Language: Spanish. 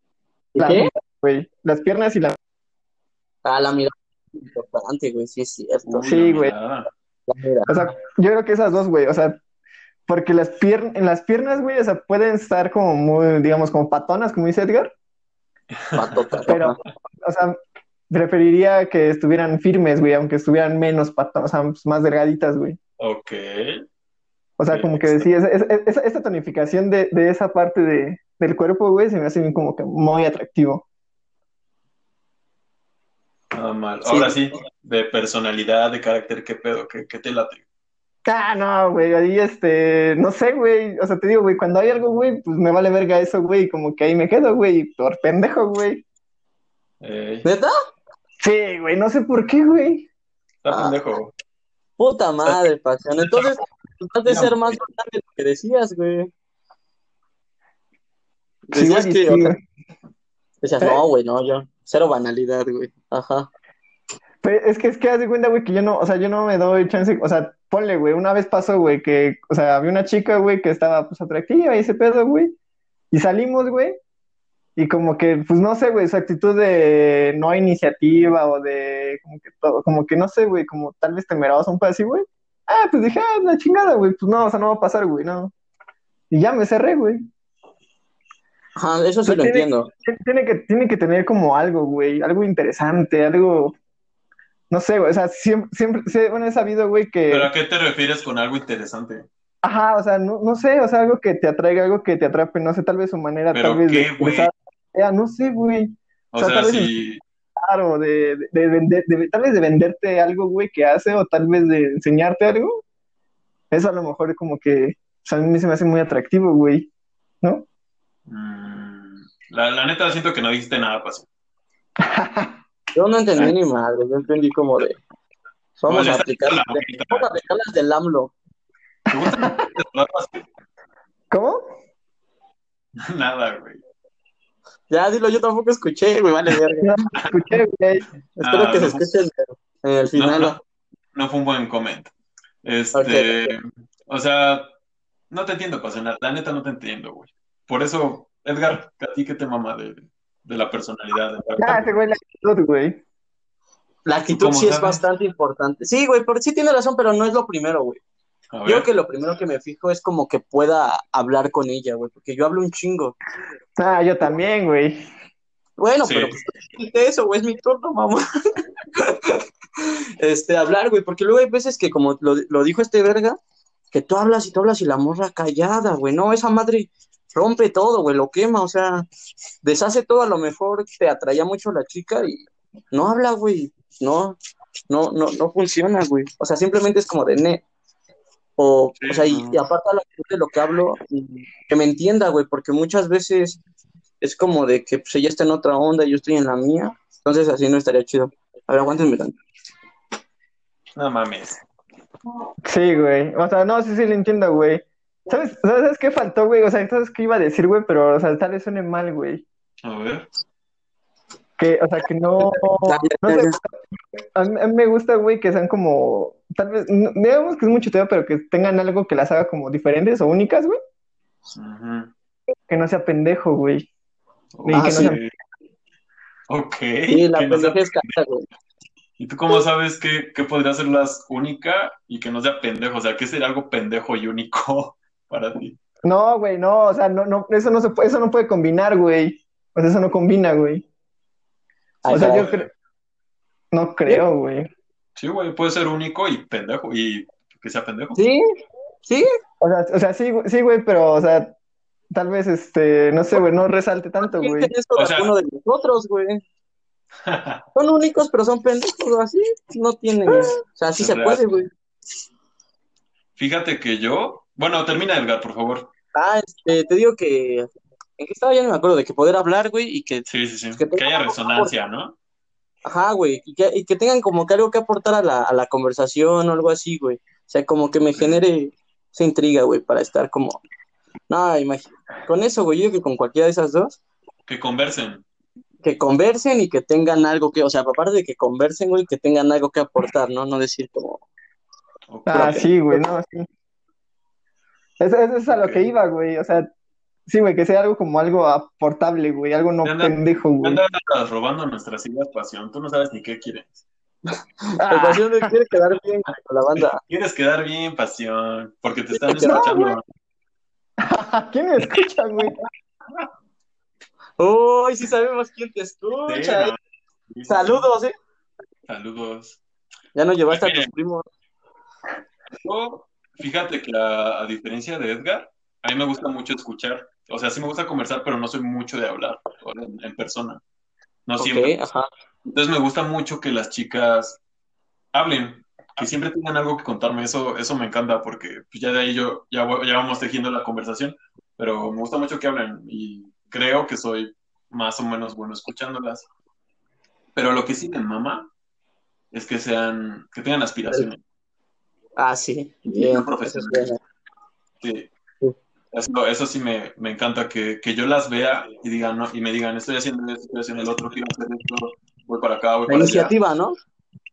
la ¿Qué? güey. Las piernas y la Ah, la mirada es importante, güey, sí es cierto. Uy, Sí, güey. O sea, yo creo que esas dos, güey, o sea, porque las piernas, en las piernas, güey, o sea, pueden estar como muy, digamos, como patonas, como dice Edgar, Patota. pero, o sea, preferiría que estuvieran firmes, güey, aunque estuvieran menos patonas, o sea, más delgaditas, güey. Ok. O sea, Sí, como que decía, esa, esa- esa- esta tonificación de, de esa parte de, del cuerpo, güey, se me hace como que muy atractivo. Nada mal. Sí. Ahora sí, de personalidad, de carácter, ¿qué pedo? ¿Qué, qué te late? Ah, no, güey, ahí, este, no sé, güey, o sea, te digo, güey, cuando hay algo, güey, pues me vale verga eso, güey, como que ahí me quedo, güey, por pendejo, güey. Ey, ¿Neta? Sí, güey, no sé por qué, güey. está Ah. pendejo. Puta madre, pasión. Entonces, has de ser más grande de lo que decías, güey. Sí, Decías güey, que, sí, o sea, güey. decías, ¿Eh? no, güey, no, yo, cero banalidad, güey. Ajá. Pero es que es que haz de cuenta, güey, que yo no, o sea, yo no me doy chance, o sea, ponle, güey, una vez pasó, güey, que, o sea, había una chica, güey, que estaba, pues, atractiva y ese pedo, güey, y salimos, güey, y como que, pues, no sé, güey, su actitud de no iniciativa o de, como que todo, como que, no sé, güey, como tal vez temerosa, un poco así, güey, ah, pues dije, ah, la chingada, güey, pues, no, o sea, no va a pasar, güey, no, y ya me cerré, güey, Ajá, eso sí Pero lo tiene- entiendo. tiene que, tiene que tener como algo, güey, algo interesante, algo, no sé, güey, o sea, siempre, siempre, bueno, he sabido, güey, que... ¿Pero a qué te refieres con algo interesante? Ajá, o sea, no, no sé, o sea, algo que te atraiga, algo que te atrape, no sé, tal vez su manera, ¿Pero tal vez qué, de güey? Ya, no sé, güey, O O sea, sea, tal vez si... claro, de, de, de vender, de- tal vez de venderte algo, güey, que hace, o tal vez de enseñarte algo, eso a lo mejor es como que, o sea, a mí se me hace muy atractivo, güey, ¿no? mm, la, la neta siento que no dijiste nada, pasó. Yo no entendí ni madre, yo entendí como de. Vamos a aplicar, la bonita. vamos a aplicar las del AMLO. ¿Te gusta? ¿Cómo? Nada, güey. Ya, dilo, yo tampoco escuché, güey, vale, verga. Escuché, güey, Espero Ah, que se escuche en el, en el final. No, no. No fue un buen comment. Este, o sea, no te entiendo, pasional. La neta no te entiendo, güey. Por eso, Edgar, ¿a ti qué te mama de, de la personalidad? ah, carácter? ese güey la actitud, güey, La actitud ¿Cómo sí es bastante importante. Sí, güey, pero sí tiene razón, pero no es lo primero, güey. Yo creo que lo primero que me fijo es como que pueda hablar con ella, güey, porque yo hablo un chingo. ah, yo también, güey, Bueno, Sí. pero pues dijiste eso, güey, es mi turno, mamá. Este, hablar, güey, porque luego hay veces que, como lo, lo dijo este verga, que tú hablas y tú hablas y la morra callada, güey, no, esa madre rompe todo, güey, lo quema, o sea, deshace todo, a lo mejor te atraía mucho la chica y no habla, güey, no, no, no, no funciona, güey, o sea, simplemente es como de ne. O, Sí, o sea, y, y aparte a la de lo que hablo, que me entienda, güey, porque muchas veces es como de que pues, ella está en otra onda y yo estoy en la mía, entonces así no estaría chido. A ver, aguántenme tanto. no mames. sí, güey, o sea, no, sí, sí, lo entiendo, güey, ¿sabes, sabes qué faltó, güey? O sea, ¿sabes qué iba a decir, güey? Pero, o sea, tal vez suene mal, güey. A ver. Que, o sea, que no, no sé, a mí, a mí me gusta, güey, que sean como, tal vez, no- digamos que es mucho tema, pero que tengan algo que las haga como diferentes o únicas, güey, que no sea pendejo, güey. Y Ah, que no sí. sea- Ok. Sí, la que no sea- pendeja es cara, güey. ¿Y tú cómo sabes qué, qué podría ser las única y que no sea pendejo? O sea, ¿qué sería algo pendejo y único para ti? No, güey, no, o sea, no, no, eso no se puede, eso no puede combinar, güey. O sea, eso no combina, güey. O sea, yo creo, no creo, güey. Sí, güey, puede ser único y pendejo y que sea pendejo. Sí, sí, O sea, o sea, sí, güey, sí, güey, pero, o sea, tal vez, este, no sé, güey, no resalte tanto, güey. ¿quién es todo O sea- uno de nosotros, güey? Son únicos, pero son pendejos, o así, no tienen, o sea, así Es se real. puede, güey. Fíjate que yo, bueno, termina Edgar, por favor. Ah, este, te digo que, ¿en qué estaba? Ya no me acuerdo, de que poder hablar, güey, y que, Sí, sí, sí. Que haya resonancia, ¿no? ajá, güey, y que, y que tengan como que algo que aportar a la, a la conversación o algo así, güey. O sea, como que me genere esa intriga, güey, para estar como, no, imagínate, con eso, güey, yo digo que con cualquiera de esas dos, Que conversen. que conversen y que tengan algo que, o sea, aparte de que conversen, güey, que tengan algo que aportar, ¿no? No decir como, Ah, sí, güey, no, sí. Eso, eso es a lo que iba, güey. O sea, sí, güey, que sea algo como algo aportable, güey, algo no anda- pendejo, güey. andas robando nuestras ideas, pasión. Tú no sabes ni qué quieres. la Ah, pasión de quiere quedar bien con la banda. Quieres quedar bien, pasión, porque te están no, escuchando. ¿Quién me escucha, güey? Uy, sí sabemos quién te Sí, escucha. no. Sí, sí, Saludos, ¿eh? Saludos. Ya no llevaste a tus primos. Yo, fíjate que a, a diferencia de Edgar, a mí me gusta mucho escuchar. O sea, sí me gusta conversar, pero no soy mucho de hablar en, en persona. No siempre. Ok, ajá. Entonces me gusta mucho que las chicas hablen, que siempre tengan algo que contarme. Eso, eso me encanta porque pues, ya de ahí yo ya, voy- ya vamos tejiendo la conversación, pero me gusta mucho que hablen y creo que soy más o menos bueno escuchándolas. Pero lo que sí me mama es que sean, que tengan aspiraciones. Ah, sí. Bien. No profesional. Eso es bueno. Sí. Eso, eso sí me, me encanta que, que yo las vea y digan, ¿no? y me digan, estoy haciendo esto, estoy haciendo el otro, quiero hacer esto, voy para acá, voy La para allá. iniciativa, ¿no?